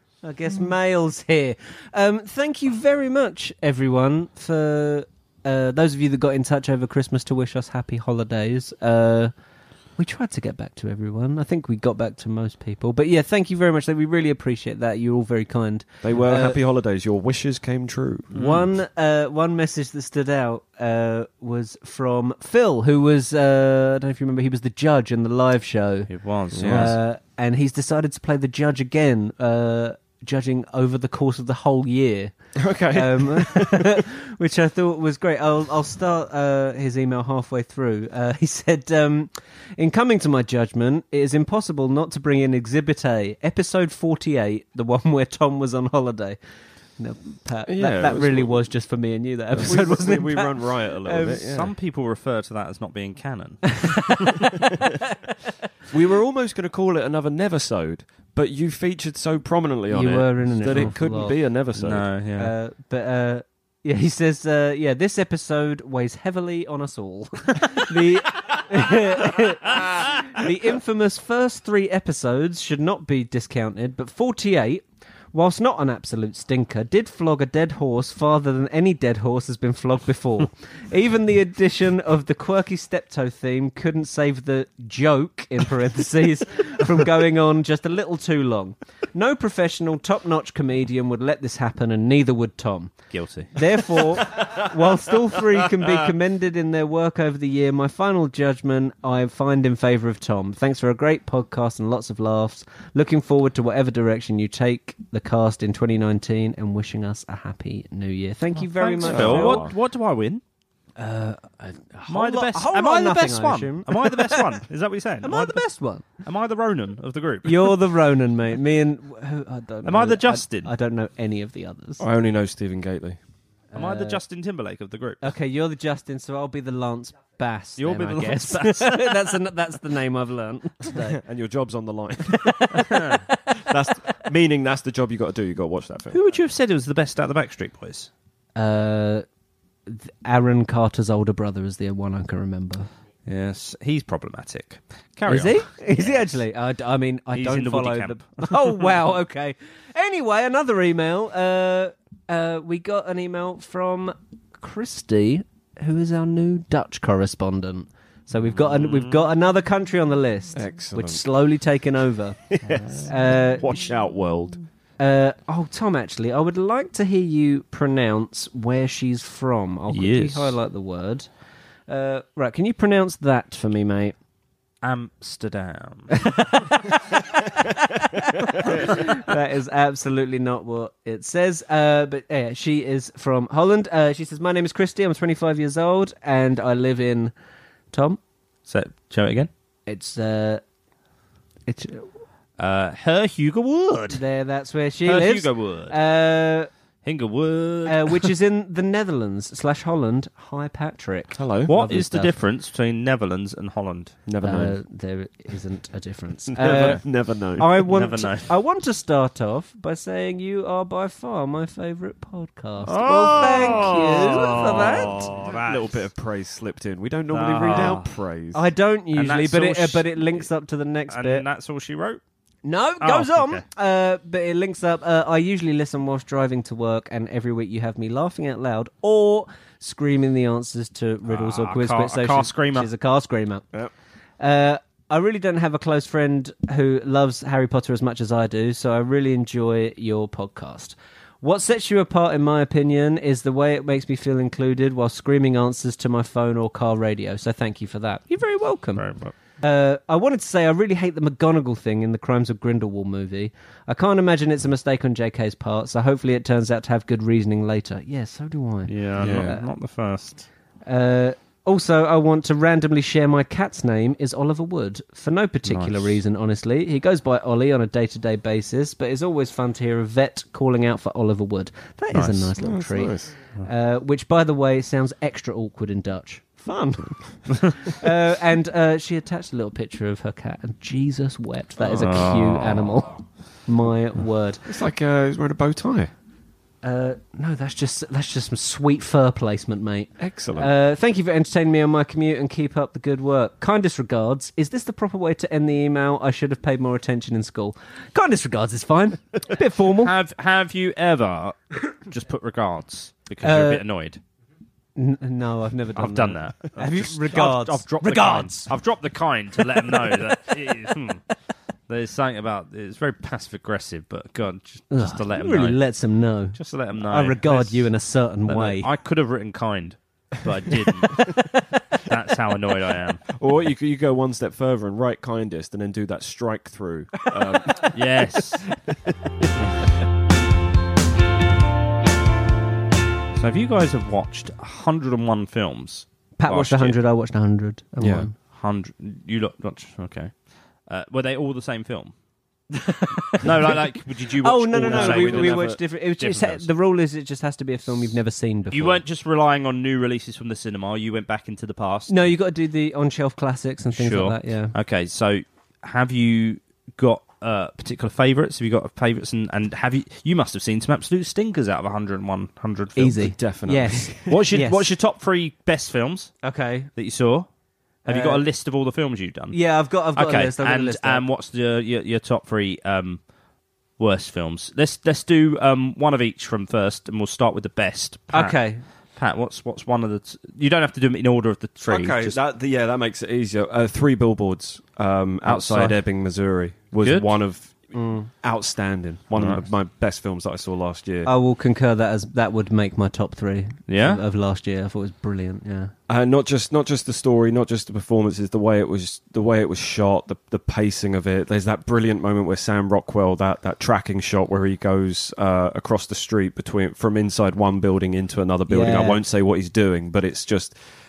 I guess mail's here. Um, thank you very much, everyone, for uh, those of you that got in touch over Christmas to wish us happy holidays. Uh, we tried to get back to everyone. I think we got back to most people. But yeah, thank you very much. We really appreciate that. You're all very kind. They were Uh, happy holidays. Your wishes came true. One uh, one message that stood out uh, was from Phil, who was uh, I don't know if you remember, he was the judge in the live show. It was, Uh, and he's decided to play the judge again, uh, judging over the course of the whole year, Okay. um, which I thought was great. I'll, I'll start uh, his email halfway through. Uh, he said, um, In coming to my judgment, it is impossible not to bring in Exhibit A, episode 48, the one where Tom was on holiday. No, Pat, that- Yeah, that, it was- really was just for me and you, that we, episode, wasn't we, we it? run riot a little Um, bit. yeah. Some people refer to that as not being canon. we were almost going to call it another Neversode, but you featured so prominently on You it were in an that it awful couldn't lot. be a Neversode. yeah. Uh, but uh, yeah, he says, uh, yeah, this episode weighs heavily on us all. the the infamous first three episodes should not be discounted, but forty eight. Whilst not an absolute stinker, did flog a dead horse farther than any dead horse has been flogged before. Even the addition of the quirky steptoe theme couldn't save the joke, in parentheses, from going on just a little too long. No professional, top notch comedian would let this happen, and neither would Tom. Guilty. Therefore, whilst all three can be commended in their work over the year, my final judgment I find in favour of Tom. Thanks for a great podcast and lots of laughs. Looking forward to whatever direction you take the cast in 2019 and wishing us a happy new year. Thank you very Oh, Thanks, much, Phil. Phil. What, what do I win? Am I the lot- best? whole Am lot I the nothing, best I one? assume. Am I the best one? Is that what you're saying? Am I the best one? Am I the Ronan of the group? You're the Ronan, mate. Me and who, I don't. Am know. I the Justin? I, I don't know any of the others. I only know Stephen Gately. Am I the Justin Timberlake of the group? Okay, you're the Justin, so I'll be the Lance Bass. You'll then, be the I Lance guess. that's an, that's the name I've learnt today. And your job's on the line. that's meaning that's the job you got to do. You got to watch that film. Who would you have said was the best out of the Backstreet Boys? Uh, th- Aaron Carter's older brother is the one I can remember. Yes, he's problematic. Carry is on. he? Is he actually? I, d- I mean, I He's don't in the Woody follow camp. the. Oh wow. Okay. Anyway, another email. Uh, uh, we got an email from Christy, who is our new Dutch correspondent. So we've got an, we've got another country on the list, Excellent. which slowly taking over. uh, Watch out, world. Uh, oh, Tom, actually, I would like to hear you pronounce where she's from. I'll quickly Yes. highlight the word. Uh, right, can you pronounce that for me, mate? Amsterdam. that is absolutely not what it says. Uh, but yeah, she is from Holland. Uh, she says, "My name is Christy. I'm 25 years old, and I live in Tom. so, show it again. It's uh, it's Uh, her Hugo Wood. there. That's where she Her lives. Hugo Wood. Uh, Hinga Wood. uh, which is in the Netherlands slash Holland. Hi, Patrick. Hello. what lovely is the stuff. difference between Netherlands and Holland? Never known. Uh, there isn't a difference. Never, Uh, never known. I want Never know. I want to start off by saying you are by far my favourite podcast. well, thank you for that. Oh, that- little bit of praise slipped in. We don't normally read Ah. out praise. I don't usually, that's but all it uh, sh- but it links up to the next and bit. that's all she wrote. No, Oh, goes on. okay. Uh, but it links up. Uh, I usually listen whilst driving to work, and every week you have me laughing out loud or screaming the answers to riddles Ah, or quiz car- bits. a car screamer. She's a car screamer. Yep. Uh, I really don't have a close friend who loves Harry Potter as much as I do, so I really enjoy your podcast. What sets you apart, in my opinion, is the way it makes me feel included while screaming answers to my phone or car radio. So thank you for that. You're very welcome. Very well. Uh, I wanted to say I really hate the McGonagall thing in the Crimes of Grindelwald movie. I can't imagine it's a mistake on JK's part, so hopefully it turns out to have good reasoning later. Yeah, so do I. Yeah, Yeah. Not, not the first. Uh, also, I want to randomly share my cat's name is Oliver Wood for no particular Nice. reason, honestly. He goes by Ollie on a day to day basis, but it's always fun to hear a vet calling out for Oliver Wood. That is Nice. a nice little That's treat. nice. Uh, which, by the way, sounds extra awkward in Dutch. Fun. uh, and uh, she attached a little picture of her cat, and Jesus wept. That is a cute Ah. animal. My word. It's like uh, he's wearing a bow tie. Uh, no, that's just that's just some sweet fur placement, mate. Excellent. Uh, thank you for entertaining me on my commute and keep up the good work. Kindest regards. Is this the proper way to end the email? I should have paid more attention in school. Kindest regards is fine. A bit formal. Have Have you ever just put regards because you're Uh, a bit annoyed? N- no, I've never done. I've done that. I've Have you- just- regards. I've, I've dropped Regards. The kind. I've dropped the kind to let them know that it is, hmm. there's something about it's very passive aggressive. But God, just, just to let It them really know, lets them know. just to let them know. I regard There's- you in a certain let them- way. I could have written kind, but I didn't. That's how annoyed I am. or you, c- you go one step further and write kindest, and then do that strike through. Um, Yes. so, if you guys have watched 101 films, Pat watched last year- 100. I watched 100. and Yeah. one. 100 you lot watch okay uh, were they all the same film no like, like did you watch Oh no no all the no! same We, we film? we never- watched different. It was just- different films. the rule is it just has to be a film you've never seen before. you weren't just relying on new releases from the cinema you went back into the past No, you got to do the on-shelf classics and things sure like that. Yeah. okay so have you got uh, particular favourites have you got favourites and, and have you you must have seen some absolute stinkers out of 101 100 films Easy. definitely. Yes. what's your Yes. what's your top three best films Okay. that you saw have you Uh, got a list of all the films you've done Yeah, I've got. I've got okay, a list. I've got and a list up. um, what's the, your your top three um, worst films? Let's let's do um, one of each from first, and we'll start with the best. Pat, okay. Pat, what's what's one of the? T- you don't have to do them in order of the three. Okay, just- that, yeah, that makes it easier. Uh, three billboards um, outside, Outside. Ebbing, Missouri was Good. Mm. one of outstanding, one Nice. of my best films that I saw last year. I will concur that as that would make my top three. Yeah? of, of last year, I thought it was brilliant. Yeah, Uh, not just not just the story, not just the performances, the way it was the way it was shot, the the pacing of it. There's that brilliant moment where Sam Rockwell that that tracking shot where he goes uh, across the street between from inside one building into another building. I Yeah. won't say what he's doing, but it's just.